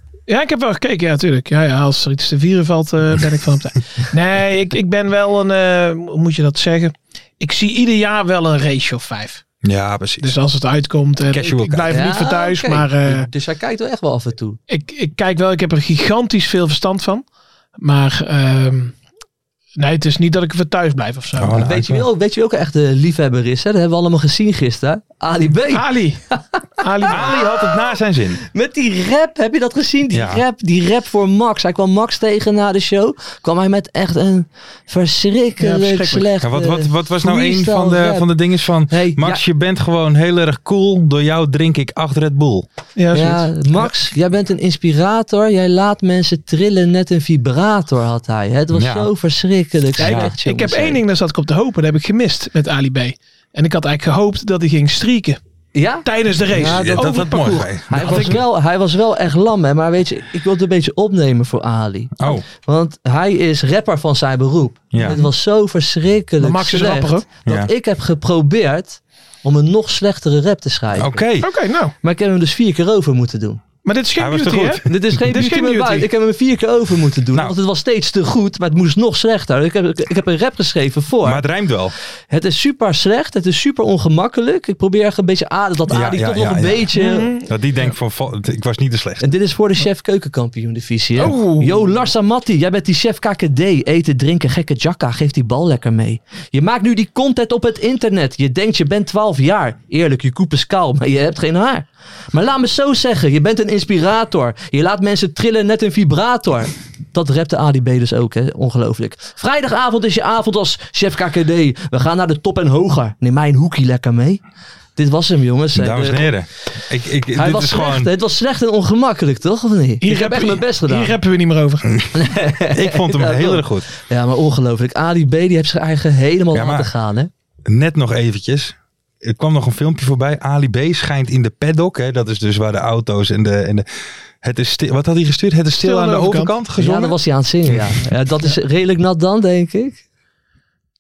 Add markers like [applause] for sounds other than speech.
Ja, ik heb wel gekeken, ja, natuurlijk. Ja, ja, als er iets te vieren valt, eh, ben ik van op tijd. [laughs] Nee, ik, ik ben wel een, eh, hoe moet je dat zeggen? Ik zie ieder jaar wel een race of vijf. Ja, precies. Dus als het uitkomt, eh, ik, Casual ik blijf er Ja, niet voor thuis, oké. maar eh, Dus hij kijkt wel echt wel af en toe. ik, ik kijk wel, ik heb er gigantisch veel verstand van. Maar ehm, nee, het is niet dat ik er voor thuis blijf of zo. Oh, nou, Weet je, ik- wie ook, weet je wie ook een echte liefhebber is? Hè? Dat hebben we allemaal gezien gisteren. Ali B. Ali. [laughs] Ali. Ali had het na zijn zin. Met die rap, heb je dat gezien? Die Ja. rap, die rap voor Max. Hij kwam Max tegen na de show. Kwam hij met echt een Ja, verschrikkelijk verschrikkelijk. slecht. Ja, wat, wat, wat was nou een eh, freestyle van de, rap. van de dingen van... Hey, Max, je bent gewoon heel erg cool. Door jou drink ik acht Red Bull. Ja, ja, zoiets. ja, Max, jij bent een inspirator. Jij laat mensen trillen. Net een vibrator had hij. Het was Ja. zo verschrikkelijk. Ja, ik- slecht, ik, heb jongens. één ding, daar zat ik op te hopen. Dat heb ik gemist met Ali B. En ik had eigenlijk gehoopt dat hij ging streaken Ja? tijdens de race. Ja, dat- over dat het had parcours. mooi geweest. Hij was, wel, hij was wel echt lam, hè? maar weet je, ik wil het een beetje opnemen voor Ali. Oh, Want hij is rapper van zijn beroep. Ja. Het was zo verschrikkelijk Maar Max is slecht rapper, dat Ja. ik heb geprobeerd om een nog slechtere rap te schrijven. oké. Oké, nou. Maar ik heb hem dus vier keer over moeten doen. Maar dit is geen Hij was te beauty, goed. hè? [laughs] Dit is Dus geen Dit beauty, is geen maar beauty. buiten. Ik heb hem vier keer over moeten doen. Dus Nou. Want het was steeds te goed, maar het moest nog slechter. Ik heb, ik, ik heb een rap geschreven voor. Maar het rijmt wel. Het is super slecht. Het is super ongemakkelijk. Ik probeer echt een beetje aan dat Ja, Adi ja, toch nog ja, een ja. beetje... Mm-hmm. Dat die denkt van, val- ik was niet de slechtste. En dit is voor de chef keukenkampioen divisie. Oh. Oeh. Yo, Larsa Matti, jij bent die chef KKD. Eten, drinken, gekke jakka. Geef die bal lekker mee. Je maakt nu die content op het internet. Je denkt je bent 12 jaar. Eerlijk, je koep is kaal, maar je hebt geen haar. Maar laat me zo zeggen, je bent een inspirator. Je laat mensen trillen net een vibrator. Dat repte ADB dus ook, hè? Ongelooflijk. Vrijdagavond is je avond als chef KKD. We gaan naar de top en hoger. Neem mij een hoekie lekker mee. Dit was hem, jongens. Dames en Eh, heren. Ik, ik, hij dit was is slecht, gewoon, hè? Het was slecht en ongemakkelijk, toch? Of niet? ik heb rappen- echt mijn best gedaan. Hier hebben we niet meer [laughs] over. ik vond hem Ja, heel klopt. erg goed. Ja, maar ongelooflijk. Ali B die heeft zich eigen helemaal Ja, maar- laten gaan, hè? Net nog eventjes. Er kwam nog een filmpje voorbij. Ali B schijnt in de paddock. Hè, dat is dus waar de auto's en de... En de het is stil, wat had hij gestuurd? Het is stil, aan de overkant, Ja, gezongen? dan was hij aan het zingen, ja. ja dat is redelijk nat dan, denk ik.